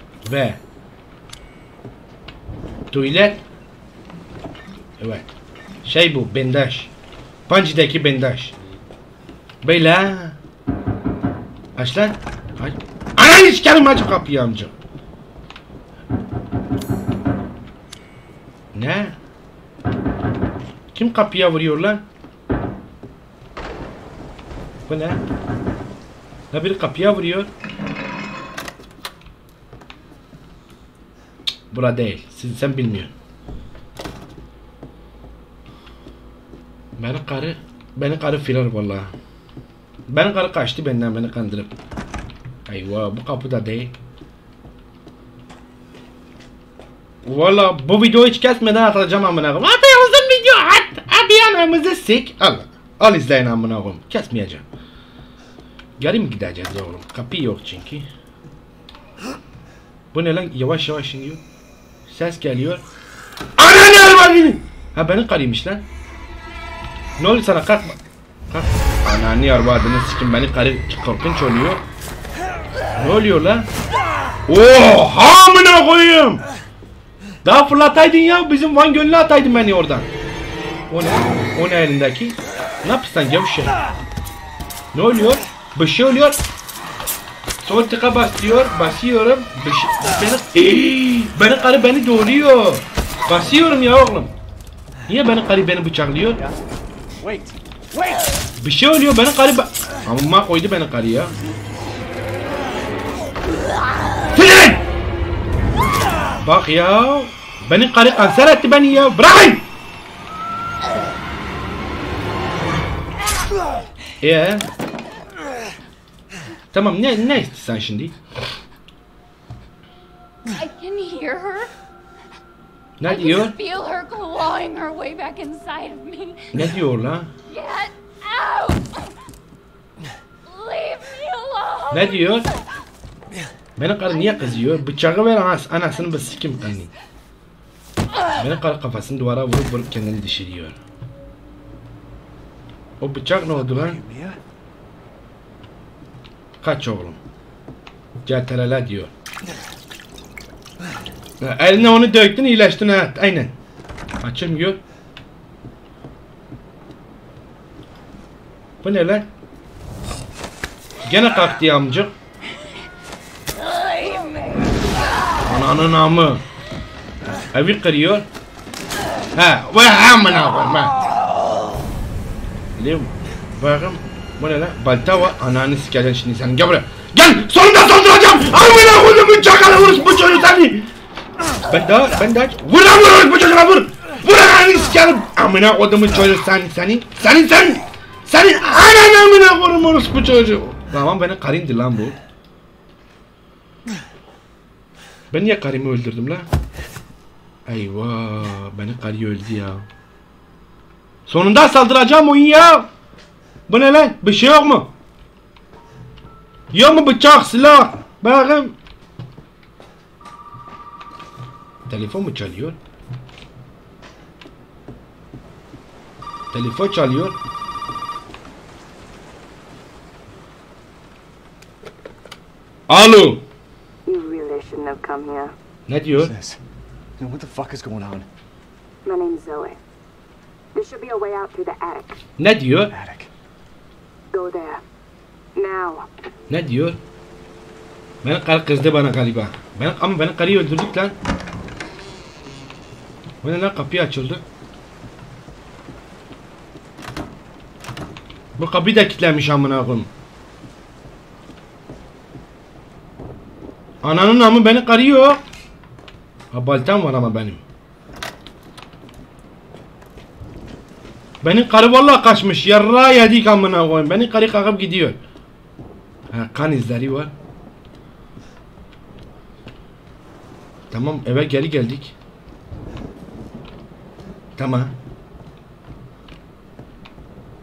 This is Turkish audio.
Ve. Tuvalet. Evet. Şey bu bendaj. Pancı'daki bendaj. Böyle. Aç lan. Aç. Ananı sikerim aç kapıyı amca. Ne? Kim kapıya vuruyor lan? Bu ne? Ya biri kapıya vuruyor. Bura değil. Siz, sen bilmiyorsun. Benim karı benim karı firar vallahi. Benim karı kaçtı benden beni kandırıp. Eyvah bu kapı da değil. Valla bu videoyu hiç kesmeden atacağım amına koyayım. Uzun video at. Abi anamızı sik. Al. Al izleyin amına koyayım. Kesmeyeceğim. Geri mi gideceğiz oğlum? Kapı yok çünkü. Bu ne lan? Yavaş yavaş iniyor. Ses geliyor. Ananı arvadını. Ha benim karıymış lan. Ne oluyor sana kalkma. Kalk. Ananı arvadını sikim beni karı korkunç oluyor. Ne oluyor lan? Oha amına koyayım. Daha fırlataydın ya bizim Van Gölü'ne ataydın beni oradan. O ne? O ne elindeki? Ne yapıyorsun gevşek? Ne oluyor? Bir şey oluyor. Sol tıka basıyor, basıyorum. Bir şey, beni, Eee, benim karı beni doğuruyor. Basıyorum ya oğlum. Niye benim karı beni bıçaklıyor? Wait! Wait! Bir şey oluyor benim karı Amma koydu benim karı ya. Bak ya. Benim karı kanser etti beni ya. Bırakın! Ee? Tamam ne ne istiyorsun şimdi? I can hear her. Ne diyor? feel her clawing her way back inside of me. Ne diyor lan? Get out! Leave me alone! Ne diyor? Benim karı niye kızıyor? Bıçağı ver anas anasını bir sikim kanni. Benim karı kafasını duvara vurup vurup kendini düşürüyor. O bıçak ne oldu lan? Kaç oğlum. Cetelele diyor. Eline onu döktün iyileştin ha. Aynen. Açılmıyor. Bu ne lan? Gene kalktı amcık. Ananın amı. Evi kırıyor. Ha, ve amına koyma. Biliyor musun? Bakın. Bu ne lan? Balta var. Ananı sikeceksin şimdi sen. Gel buraya. Gel! Sonunda saldıracağım! Amına koyduğumun çakalı vurur bu çocuğu seni! Ben daha, ben daha... Vur lan vur bu çocuğa vur! Vur ananı sikerim! Amına koyduğumun çocuğu sen, senin, senin, sen! Senin anan amına koyduğum orası bu çocuğu! Tamam benim karımdı lan bu. Ben niye karımı öldürdüm lan? Eyvah, beni karı öldü ya. Sonunda saldıracağım oyun ya. Bu ne lan? Bir şey yok mu? Yok mu bıçak, silah? Bakın. Telefon mu çalıyor? Telefon çalıyor. Alo. Shouldn't have come here. Ne diyor? Now, what the fuck is going on? My name's Zoe. There should be a way out through the attic. Ne diyor? Attic. Go there. Now. Ne diyor? Benim karı kızdı bana galiba. Ben, ama benim karıyı öldürdük lan. Bu ne lan kapıyı açıldı. Bu kapıyı da kilitlenmiş amına koyayım. Ananın amı beni karı yok. Ha baltam var ama benim. Benim karı vallahi kaçmış. Yarra yedik amına koyayım. Benim karı kalkıp gidiyor. Ha, kan izleri var. Tamam eve geri geldik. Tamam.